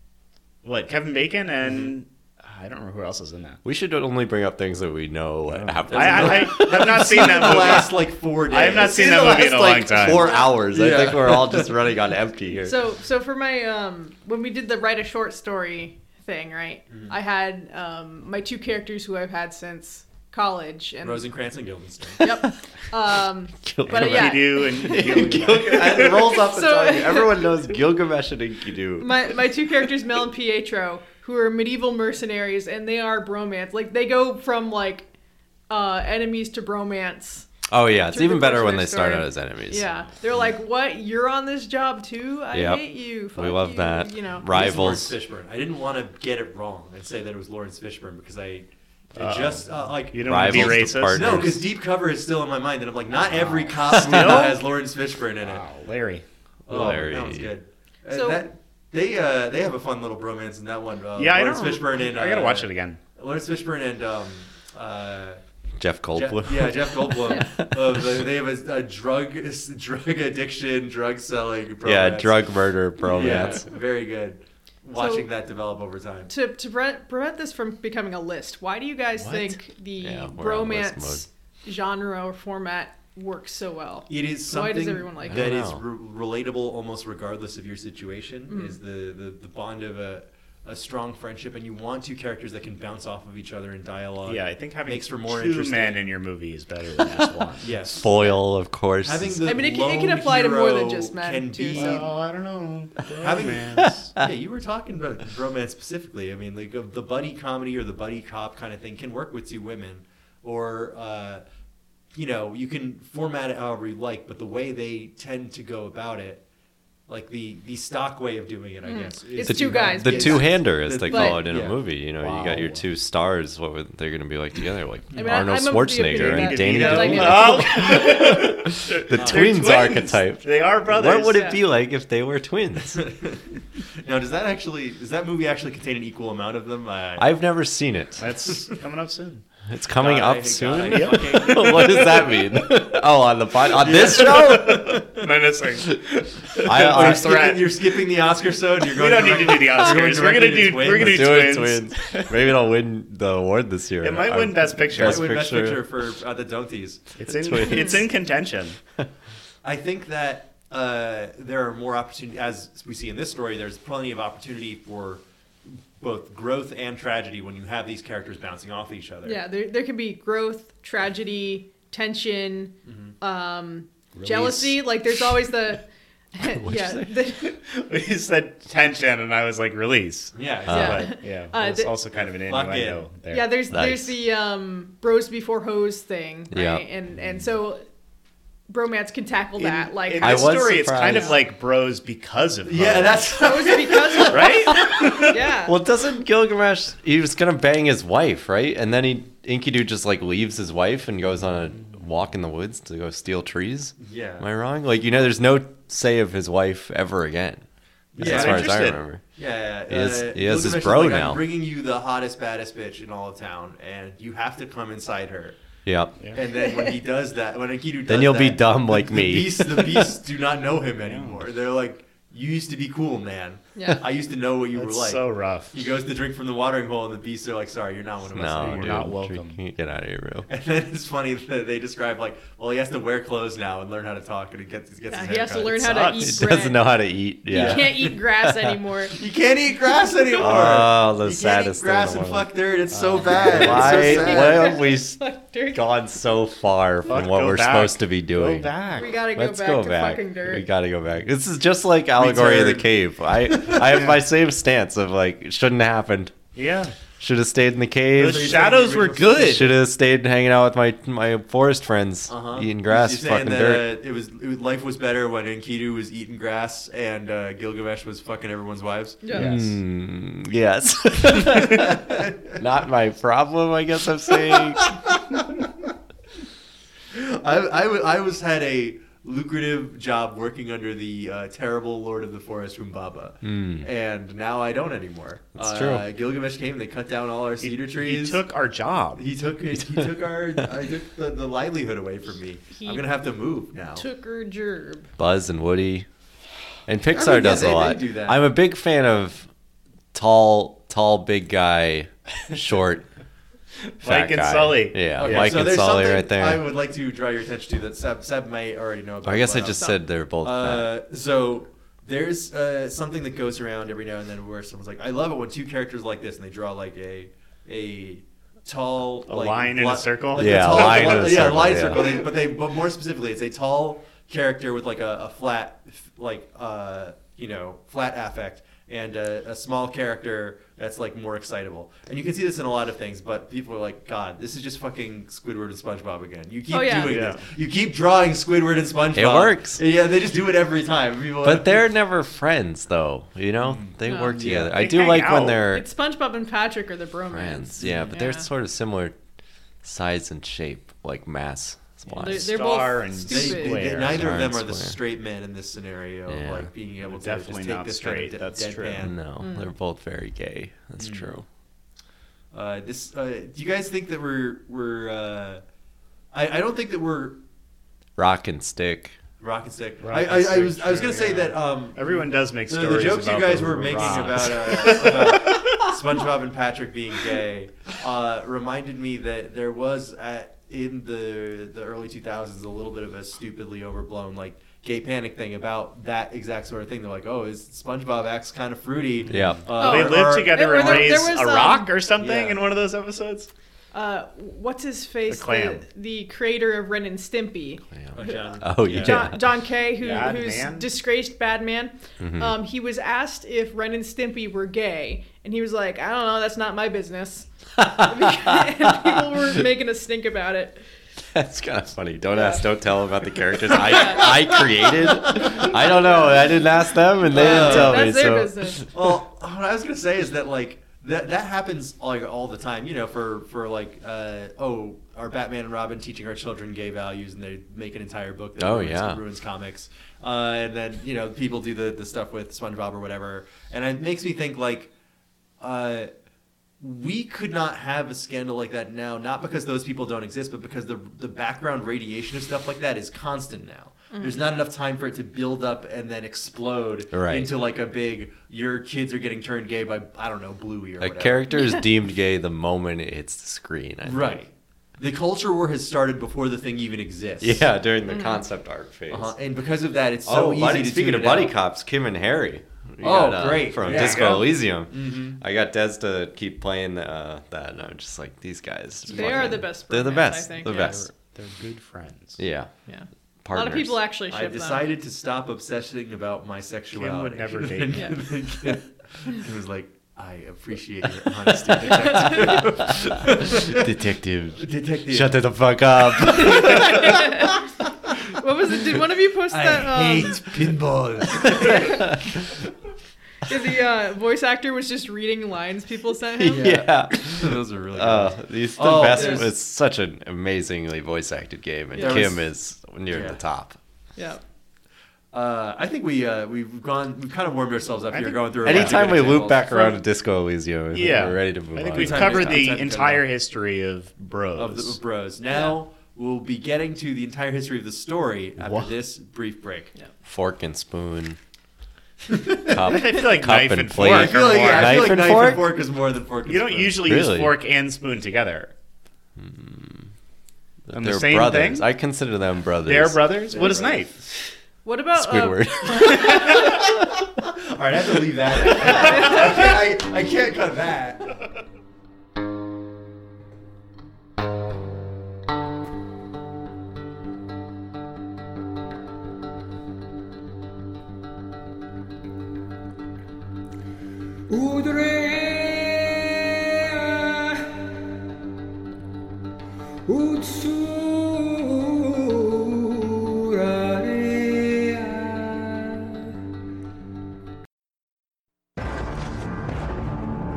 what Kevin Bacon and Mm-hmm. I don't remember who else is in that. We should only bring up things that we know happened. I, I, I have not seen that the movie. last like four days. I have not seen In that the movie in a last, long like, time. Four hours. I Yeah. think we're all just running on empty here. So, so for my um, when we did the write a short story thing, right? I had um, my two characters who I've had since college, and Rosencrantz and Guildenstern. yep. Um, but uh, yeah, Enkidu and Gilgamesh. And it rolls off the So- tongue. Everyone knows Gilgamesh and Enkidu. my my two characters, Mel and Pietro, who are medieval mercenaries, and they are bromance. Like they go from like uh, enemies to bromance. Oh yeah, it's Through even the course better of when their they start story. out as enemies. Yeah, they're like, "What? You're on this job too? I Yep. hate you. Fuck We love you," that. You know, Right. Rivals. Lawrence Fishburne. I didn't want to get it wrong and say that it was Lawrence Fishburne because I, I just uh, like You don't want to be Rivals to racist. partner. no, because Deep Cover is still in my mind, and I'm like, not every cop movie has Lawrence Fishburne in it. Wow, Larry. Oh, that Larry. one's good. Uh, So- that, they uh, they have a fun little bromance in that one. Uh, Yeah, I Lawrence don't. Fishburne and I gotta uh, watch it again. Lawrence Fishburne and um, uh, Jeff Jeff, Goldblum. yeah, Jeff Goldblum. uh, they they have a, a drug drug addiction, drug selling. Bromance. Yeah, drug murder Yeah, bromance. very good. Watching So- that develop over time. to to pre- prevent this from becoming a list, why do you guys What? think the Yeah, we're on list bromance genre or format works so well? It is Why something does everyone like that it? I is don't re- relatable almost regardless of your situation. Mm-hmm. Is the, the the bond of a a strong friendship, and you want two characters that can bounce off of each other in dialogue. Yeah, I think having uh, makes for more two interesting. men in your movie is better than just one. Yes. Foil, of course. Having is- the I mean, it can- it lone can apply to more than hero just men, can too, be- so- I don't know. Having- Romance. yeah, you were talking about romance specifically. I mean, like of the buddy comedy or the buddy cop kind of thing can work with two women, or uh, you know, you can format it however you like. But the way they tend to go about it, like the the stock way of doing it, I guess, is Mm-hmm. It's two guys, the Yes. two hander, as they The- call But- it in yeah. a movie. You know, you got your Wow. two stars. What were, they're going to be like together? Like I mean, I- Arnold I'm of the Schwarzenegger opinion and that- Danny that, like, DeVito. The They're twins, archetype. They are brothers. What would it yeah. be like if they were twins? now, does that actually does that movie actually contain an equal amount of them? Uh, I've never seen it. That's coming up soon. It's coming God, I- up God, I soon. fucking- what does that mean? oh, on the pod, on this show. Menacing. I, you're, I, Where's the rat? skipping, you're skipping the Oscar, so you're We going. don't need to do the direct- Oscars. We're gonna directly do. to We're gonna do doing twins. twins. Maybe it'll win the award this year. It might win I- Best Picture. Might Best win Best Picture. Picture for uh, the Don'ties. It's in. Twins. It's in contention. I think that uh, there are more opportunities, as we see in this story, there's plenty of opportunity for both growth and tragedy when you have these characters bouncing off each other. Yeah, there there can be growth, tragedy, tension, Mm-hmm. um, jealousy. Like there's always the yeah. the- He said tension, and I was like, release. Yeah. Yeah. But yeah, Uh, it's the- also kind of an Lock innuendo there. Yeah, there's Nice. there's the um, bros before hoes thing, right? Yeah. And and so bromance can tackle in, that. Like in I this was story, it's kind of surprised. like bros because of. Yeah, hoes, that's. that was because of right. yeah. Well, doesn't Gilgamesh? He was gonna bang his wife, right? And then he Enkidu just like leaves his wife and goes on a walk in the woods to go steal trees. Yeah. Am I wrong? Like you know, there's no say of his wife ever again, Yeah, as far I'm as I interested. remember. Yeah, He is- uh, he is his Gilgamesh bro like, now." I'm bringing you the hottest, baddest bitch in all of town, and you have to come inside her. Yeah. And then when he does that, when Enkidu does Then you'll be that, dumb like the me. Beasts, the beasts do not know him anymore. They're like, "You used to be cool, man. Yeah. I used to know what you were That's like." so rough. He goes to drink from the watering hole, and the beasts are like, "Sorry, you're not one of us No, anymore." dude, We're not welcome. you Get out of here, bro. And then it's funny that they describe like, "Well, he has to wear clothes now and learn how to talk, and he gets, he gets Yeah, his he has to haircut." learn It how to sucks. eat He bread. doesn't know how to eat. Yeah. You can't eat grass anymore. You can't eat grass anymore. Oh, the you saddest can't eat grass thing in the and world. Uh, fuck dirt. It's so bad. Why? It's so why sad. have we s- Fuck, gone so far Fuck, from what go we're back. supposed to be doing? Go back. We gotta go Let's back go to back. fucking dirt. We gotta go back. This is just like allegory of the Return. cave. I I have my same stance of like it shouldn't have happened. yeah. Should have stayed in the cave. The shadows were good. Should have stayed hanging out with my my forest friends, Uh-huh. eating grass, You're saying fucking that, dirt. Uh, it was it was- life was better when Enkidu was eating grass and uh, Gilgamesh was fucking everyone's wives. Yeah. Yes. Mm, yes. Not my problem. I guess I'm saying. I, I, w- I was had a lucrative job working under the uh, terrible Lord of the Forest Umbaba, and now I don't anymore. Hmm. That's uh, Gilgamesh came. They cut down all our cedar He trees. took our job. He took he took our I took the, the livelihood away from me. He I'm gonna have to move now. Took her gerb. Buzz and Woody. And I Pixar mean, yeah, does they- a they lot. do that. I'm a big fan of tall, tall, big guy, short, fat Mike and guy. Sully. Yeah, Okay, Mike so and there's Sully something right there. I would like to draw your attention to that Seb, Seb may already know about. I guess I but, um, just said they're both. fat. Uh, so there's uh, something that goes around every now and then where someone's like, "I love it when two characters like this," and they draw like a a tall A like, line in li- a circle? like Yeah, a tall, line in a yeah, circle, line yeah. circle. They, but they, but more specifically, it's a tall character with like a, a flat, like uh, you know, flat affect, and a, a small character that's like more excitable. And you can see this in a lot of things. But people are like, God, this is just fucking Squidward and SpongeBob again. You keep Oh, yeah. doing Yeah. this. You keep drawing Squidward and SpongeBob. works. Yeah, they just do it every time. People- But they're never friends, though. You know, they No. work together. Yeah. I They do hang like when out. they're It's SpongeBob and Patrick are the bromance. friends. Yeah, but they're Yeah. sort of similar size and shape, like mass They're, wise. they're Star both and They- stupid. they- Square. neither of them Star are and the square. straight man in this scenario, Yeah. like being able to Definitely just take not this straight, Kind of de- that's true. deadpan. No, they're both very gay. That's true. Uh, this, uh, do you guys think that we're we're? Uh, I, I don't think that we're Rock and stick. rock and stick. Rock I, and I, I stick, was I was sure, gonna say yeah. that um, Everyone does make the, the stories. jokes you about guys the were making rock. about, uh, about SpongeBob and Patrick being gay uh, reminded me that there was at, in the the early 2000s a little bit of a stupidly overblown like gay panic thing about that exact sort of thing. They're like, oh, is SpongeBob acts kind of fruity? Yeah. Uh, they or- live or- together There- and there- raise there was, a um, rock or something Yeah. in one of those episodes. Uh, what's his face? The clam. The, the creator of Ren and Stimpy. Oh, Yeah. John. Oh yeah. John, John Kay, who, Bad who's man? disgraced bad man, Mm-hmm. um, he was asked if Ren and Stimpy were gay, and he was like, "I don't know, that's not my business." and people were making a stink about it. That's kind of funny. Don't ask, don't tell about the characters I, I created. I don't know. I didn't ask them, and they didn't Uh, tell me. Um, Oh, that's their so business. well, what I was gonna say is that like that that happens like all the time. You know, for for like uh, oh, our Batman and Robin teaching our children gay values, and they make an entire book that Oh, ruins, yeah. ruins comics. Uh, and then you know people do the the stuff with SpongeBob or whatever, and it makes me think like. Uh, we could not have a scandal like that now, not because those people don't exist, but because the the background radiation of stuff like that is constant now. There's not enough time for it to build up and then explode Right. into like a big your kids are getting turned gay by I don't know Bluey or a whatever. character is deemed gay the moment it hits the screen. I think. right. The culture war has started before the thing even exists. Yeah, during the concept art phase. Uh-huh. And because of that, it's so oh, easy buddy, to speaking tune of it buddy out. cops, Kim and Harry. We uh, Oh, great. From Yeah. Mm-hmm. Disco Yeah. Elysium. I got Des to keep playing uh, that, and I'm just like, these guys. They are the best They're the bromance, best. I think, the yeah. best. They're good friends. Yeah. Yeah, a lot Partners. of people actually ship I them. decided to stop obsessing about my sexuality. Kim would never date It was like, I appreciate your honesty, detective. Detective. detective. Shut the fuck up. What was it? Did one of you post that? um, pinball. the uh, voice actor was just reading lines people sent him. yeah. Those are really good. Uh, he's the Oh, best. there's- It's such an amazingly voice acted game, and There Kim is near Yeah. the top. yeah. uh, I think we uh, we've gone we've kind of warmed ourselves up I here think- going through. a lot of Anytime good we examples. loop back around to Disco Elysium, Yeah. we're ready to move I think on. we've Time covered to- the time to- entire history of bros. of the bros. Now we'll be getting to the entire history of the story after What? this brief break. Yeah. Fork and spoon. Cup. I feel like Cup knife and and, plate. fork. I feel are like, more- yeah, I feel Knife like and knife and fork? fork is more than fork. and You don't spoon. usually Really? use fork and spoon together. And the They're same brothers. thing? I consider them brothers. They're brothers. They're what is brothers. knife? What about uh, Squidward. All right, I have to leave that. out. I, can't, I, I can't cut that. Udrea Utsurarea